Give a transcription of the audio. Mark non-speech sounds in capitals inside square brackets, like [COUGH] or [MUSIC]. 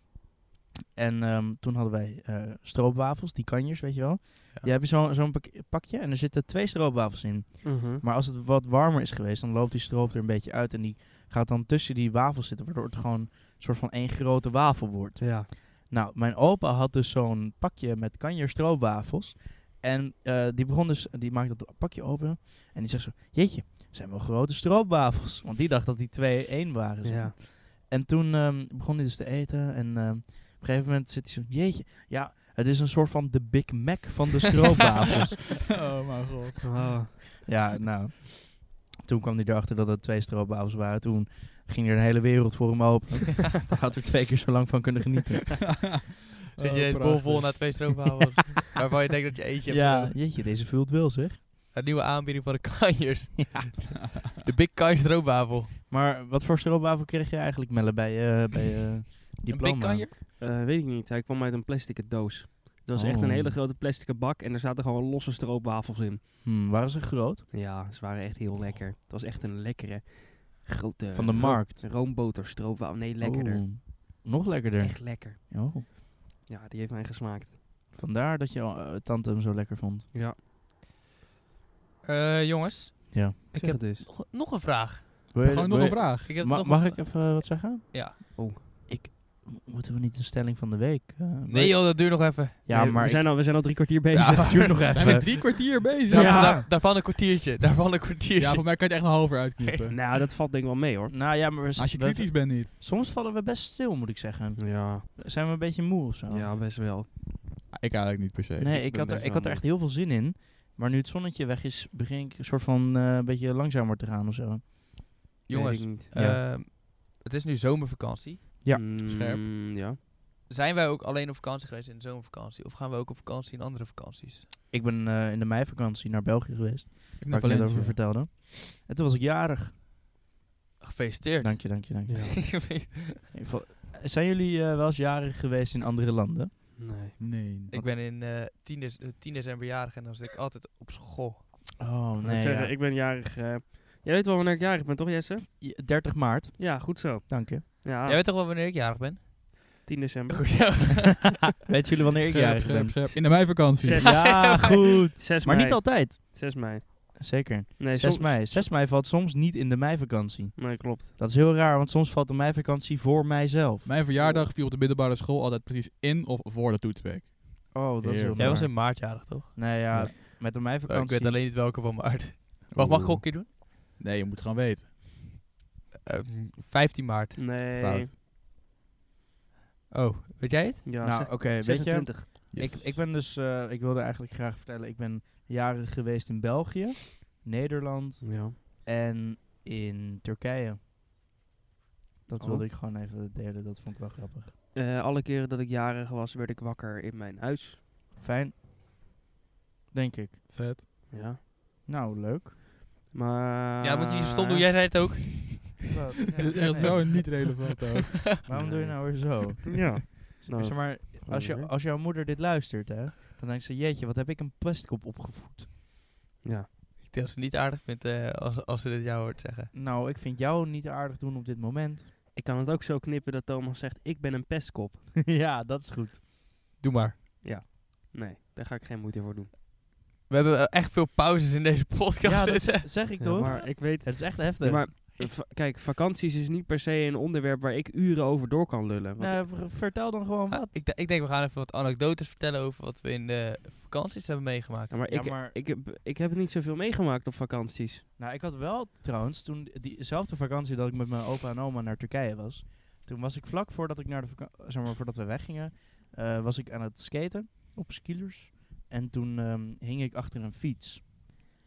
En ehm, toen hadden wij eh, stroopwafels, die kanjers, weet je wel. Ja. Die heb je zo'n zo'n pak- pakje en er zitten twee stroopwafels in. Mhm. Maar als het wat warmer is geweest, dan loopt die stroop er een beetje uit. En die gaat dan tussen die wafels zitten, waardoor het gewoon een soort van één grote wafel wordt. Ja. Nou, mijn opa had dus zo'n pakje met kanjer stroopwafels. En eh, die begon dus, die maakte dat pakje open. En die zegt zo, jeetje, het zijn wel grote stroopwafels. Want die dacht dat die twee één waren. zeg Ja. maar. En toen ehm, begon hij dus te eten. En ehm, op een gegeven moment zit hij zo, jeetje, ja, het is een soort van de Big Mac van de stroopwafels. oh mijn [LAUGHS] god. Oh. Ja, nou. Toen kwam hij erachter dat het twee stroopwafels waren. Toen ging er een hele wereld voor hem open. [LAUGHS] Daar had er twee keer zo lang van kunnen [LAUGHS] genieten. Oh, Zit je ineens bol vol na twee stroopwafels. [LAUGHS] waarvan je denkt dat je eentje hebt. Ja, genomen. jeetje, deze vult wel zeg. Een nieuwe aanbieding van de kanjers. [LAUGHS] de Big Kanjers stroopwafel. Maar wat voor stroopwafel kreeg je eigenlijk, Melle, bij je bij, je diploma? Een Big Kanjer? Eh, weet ik niet. Hij kwam uit een plastic doos. Dat was echt Oh. een hele grote plastic bak en er zaten gewoon losse stroopwafels in. Hmm, waren ze groot? Ja, ze waren echt heel lekker. Het was echt een lekkere grote... Van de ro- markt. Oh, Roomboter stroopwafel. Nee, lekkerder. Oeh, nog lekkerder. Echt lekker. Oh, Ja, die heeft mij gesmaakt. vandaar dat je eh, tante hem zo lekker vond. Ja, Eh, jongens, Ja. ik zeg heb het dus. nog, nog een vraag. Wil je- Gewoon wil nog een je- vraag. Ik heb Ma- nog mag een- ik even eh, wat zeggen? Ja. Oh. Ik, moeten we niet een stelling van de week? eh, Nee joh, dat duurt nog even. Ja, Nee, maar We ik- zijn, al, we zijn al drie kwartier bezig. [LAUGHS] Ja, het duurt [LAUGHS] nog We zijn even. drie kwartier bezig. Ja. Daarvan, Ja, daar- daarvan een kwartiertje. Daarvan een kwartiertje. voor mij kan je het echt een half uur uitknippen. Nou, dat valt denk ik wel mee hoor. Nou ja, maar we, Als je we- kritisch bent niet. soms vallen we best stil, moet ik zeggen. Ja, Zijn we een beetje moe of zo? ja best wel. Ah, Ik eigenlijk niet per se. Nee, ik ben had, er, best ik had er wel echt heel veel zin in. Maar nu het zonnetje weg is, begin ik een soort van eh, een beetje langzamer te gaan of zo. Jongens, Weet ik niet. Ja. ehm, het is nu zomervakantie. Ja. Mm, ja. Zijn wij ook alleen op vakantie geweest in de zomervakantie? Of gaan we ook op vakantie in andere vakanties? Ik ben eh, in de meivakantie naar België geweest, Ik ben waar ik net Valencia. over vertelde. En toen was ik jarig. Gefeliciteerd. Dank je, dank je, dank je. Ja. [LAUGHS] In ieder geval, eh, Zijn jullie eh, wel eens jarig geweest in andere landen? Nee. Nee. ik ben in eh 10, dec- eh, 10 december jarig en dan zit ik altijd op school. Oh, Ik, moet nee. zeggen, ja. ik ben jarig. eh, jij weet wel wanneer ik jarig ben, toch Jesse? Je- 30 maart, Ja, goed zo. dank [LAUGHS] je. Ja, Jij weet toch wel wanneer ik jarig ben? 10 december. [LAUGHS] Goed zo. Weten jullie wanneer ik Scherp, jarig scherp, ben? scherp. In de meivakantie. Zes- [LAUGHS] Ja, goed. 6 Maar mei. niet altijd. 6 mei. Zeker. Nee, 6 som- mei. 6 mei valt soms niet in de meivakantie. Nee, klopt. Dat is heel raar, want soms valt de meivakantie voor mijzelf. Mijn verjaardag viel op de middelbare school altijd precies in of voor de toetsweek. Oh, dat is heel Heerlijk. Jij raar. was in maart jarig, toch? Nee, ja, Nee. met de Oh, ik meivakantie... weet alleen niet welke van maart. Mag, mag ik gokje doen? Nee, je moet het gewoon weten. Ehm, 15 maart. Nee. Fout. Oh, weet jij het? Ja, nou, ze- oké, weet je... 26. Ik, ik ben dus... eh, ik wilde eigenlijk graag vertellen, ik ben jaren geweest in België, Nederland Ja. en in Turkije. Dat Oh. wilde ik gewoon even delen, dat vond ik wel grappig. Eh, alle keren dat ik jarig was, werd ik wakker in mijn huis. Fijn. Denk ik. Vet. Ja. Nou, leuk. Maar... Ja, moet je niet zo Ah. stom doen. Jij zei het ook. [LAUGHS] Wat? Dit is echt zo Oh, niet relevant [LAUGHS] ook. Waarom doe je nou weer zo? [LAUGHS] Ja. [LAUGHS] Nou, Zeg maar, als, je, hoor. als jouw moeder dit luistert, hè, dan denkt ze, jeetje, wat heb ik een plastic op opgevoed. Ja. Ik denk dat ze het niet aardig vindt eh, als, als ze dit jou hoort zeggen. Nou, ik vind jou niet aardig doen op dit moment. Ik kan het ook zo knippen dat Thomas zegt, ik ben een pestkop. ja, dat is goed. Doe maar. Nee, daar ga ik geen moeite voor doen. We hebben eh, echt veel pauzes in deze podcast. ja, dat zitten. z- zeg ik Ja, toch? Maar ik weet... Het is echt Ja, heftig. maar eh, va- kijk, vakanties is niet per se een onderwerp waar ik uren over door kan lullen. Want Nou, ver- vertel dan gewoon Ah, wat. ik, de- ik denk, we gaan even wat anekdotes vertellen over wat we in de vakanties hebben meegemaakt. Ja, maar, Ja, ik, maar- Ik, heb, ik heb niet zoveel meegemaakt op vakanties. Nou, ik had wel trouwens, toen diezelfde vakantie dat ik met mijn opa en oma naar Turkije was. Toen was ik vlak voordat ik naar de vaka- zeg maar, voordat we weggingen, eh, was ik aan het skaten op skielers. En toen ehm, hing ik achter een fiets.